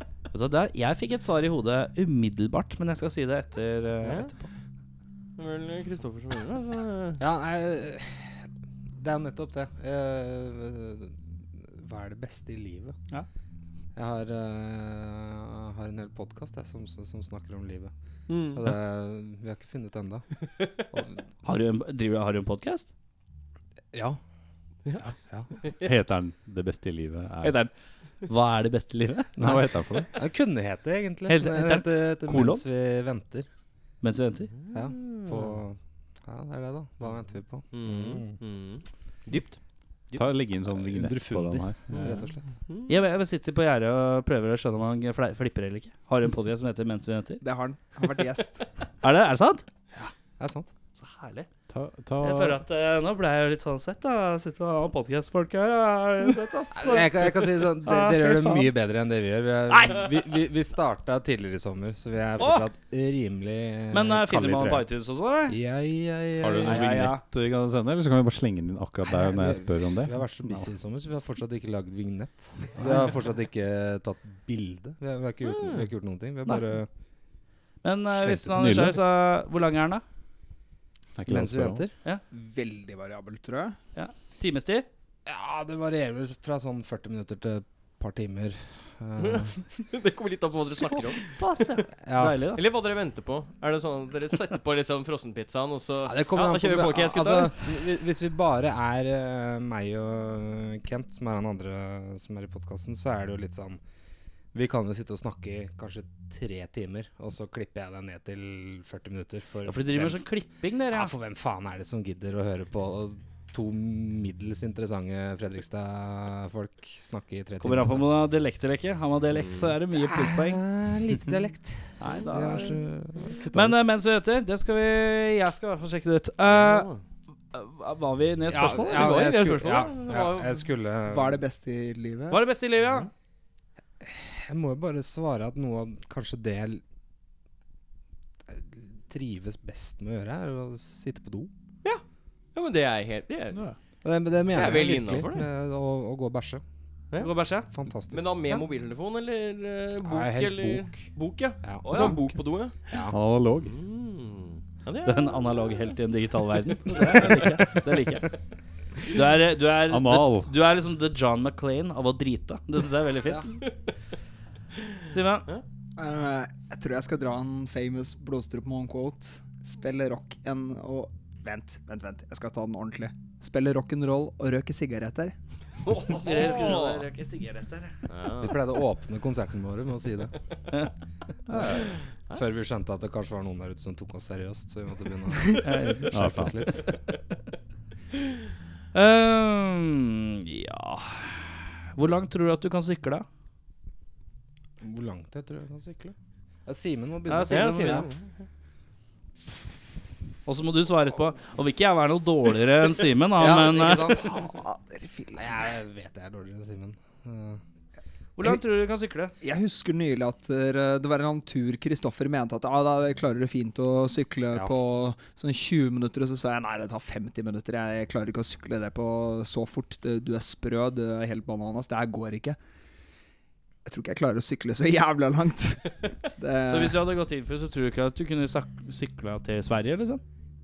Vet du hva, der, jeg fikk et svar i hodet umiddelbart, men jeg skal si det etter. eh, Ja. etterpå. Det er vel Kristoffer som gjør det, altså. Ja, nei, det er jo nettopp det. Eh, hva er det beste i livet? Ja. Jeg har, eh, har en hel podkast som, som snakker om livet. Mm. Og det, vi har ikke funnet ut ennå. Har du en, driver, har du en podkast? Ja. Heter den 'Det beste i livet'? Er Hva er det beste i livet? Nei, hva heter den for noe? Det kunne hete egentlig. Helt- Men heter det heter kolon? Mens vi venter Mens vi venter. ja, på Ja, det er det, da. Hva venter vi på? Mm. Mm. Dypt. Ta, legg inn sånn vignett på den her. Rett og slett. Jeg, jeg sitter på gjerdet og prøver å skjønne om han fle- flipper eller ikke. Har du en podkast som heter 'Mens vi venter'? Det har han. Han har vært gjest. Er det, er det sant? Det er sant. Så herlig. Ta, ta, Jeg føler at eh, nå ble jeg jo litt sånn sett, da. Sitter og har podkastfolk her. jeg er sett, ass. Jeg kan, jeg kan si det sånn, dere, Ah, dere gjør fy det faen. mye bedre enn det vi gjør. Vi, er, vi, vi, vi starta tidligere i sommer, så vi er fortsatt rimelig eh, Men eh, kalde finner i man på trøya. iTunes også, eller? Ja, ja, ja. Har du noen Ja, ja, ja. vignett vi kan sende, eller så kan vi bare slenge den inn akkurat Nei, der nei, når jeg vi- spør om det? Vi har vært så busy i sommer, så vi har fortsatt ikke lagd vignett. Vi har fortsatt ikke tatt bilde. Vi, har- vi, har ikke gjort- vi har ikke gjort noen ting. Vi har Mm. Nei. bare Men eh, hvis Slengte man den nylig. er nysgjerrig, så Hvor lang er den, da? Det er ikke lov å Mens vi spørre om. venter. Veldig variabel, tror jeg. Timestid? Ja, det varierer vel fra sånn 40 minutter til et par timer. Eh, Det kommer litt an på hva dere snakker om. Pass, ja. ja. Deilig, da. Eller hva dere venter på. Er det sånn at dere setter på liksom frossenpizzaen, og så Ja, det kommer Ja, an da kjører vi på podcast, altså, hvi- Hvis vi bare er eh, meg og Kent, som er han andre som er i podkasten, så er det jo litt sånn Vi kan jo sitte og snakke i kanskje tre timer, og så klipper jeg deg ned til 40 minutter. For, Ja, for de driver med hvem- sånn klipping, dere. ja, Ja. for hvem faen er det som gidder å høre på og to middels interessante Fredrikstad-folk snakke i tre Kommer an på om timer. man har dialekt eller ikke. Har man dialekt, så er det mye plusspoeng. Eh, Lite dialekt. Nei, da Det er er så- kutta Men ut. eh, mens vi venter, det skal vi Jeg skal i hvert fall sjekke det ut. Eh, var vi ned et spørsmål? Ja, vi går ja, i jeg et skulle, spørsmål. ja, da. Det ja, var jo- jeg skulle Hva er det beste i livet? Hva er det beste i livet? Ja? Jeg må jo bare svare at noe av kanskje det jeg trives best med å gjøre, er å sitte på do. Ja, men det er helt det er, Det, det mener Jeg er jeg, vel virkelig. innenfor det. med Å, å gå og bæsje. Gå og bæsje? Fantastisk. Men da med mobiltelefon eller eh, bok? Nei, helst eller, bok. Bok, ja. Ja. Og sånn bok på do, ja. Analog. Mm. ja det Du er en analog helt i en digital verden. Det liker jeg. Det liker jeg. Du er, du, er, Anal. du er liksom the John McClain av å drite. Det syns jeg er veldig fint. Simen, Eh, jeg tror jeg skal dra en famous blodstrupmonk-quote. Spille rock en og Vent, vent, vent. Jeg skal ta den ordentlig. Spille rock'n'roll og røke sigaretter. inspirerer kroner og røker sigaretter. Vi pleide å åpne konserten vår med å si det. Før vi skjønte at det kanskje var noen der ute som tok oss seriøst. Så vi måtte begynne å skjerpe oss litt. Ehm, ja Hvor langt tror du at du kan sykle? Hvor langt jeg tror jeg kan sykle? Ja, Simen må Ja, begynne. Simen må begynne. Og så må du svare etterpå. Og vil ikke jeg være noe dårligere enn Simen, da, Ja, men ikke eh, sant? Fader, fille. Nei, Jeg vet jeg er dårligere enn Simen. Eh, hvor langt tror du du kan sykle? Jeg husker nylig at eh, det var en eller annen tur Kristoffer mente at ah, da klarer du fint å sykle Ja. på sånn 20 minutter, og så sa jeg nei, det tar 50 minutter. Jeg, jeg klarer ikke å sykle det på så fort. Det- Du er sprø, du er helt bananas. Det her går ikke. Jeg tror ikke jeg klarer å sykle så jævla langt. Det, Så hvis du hadde gått inn for det, så tror du ikke at du kunne sak- sykla til Sverige, liksom?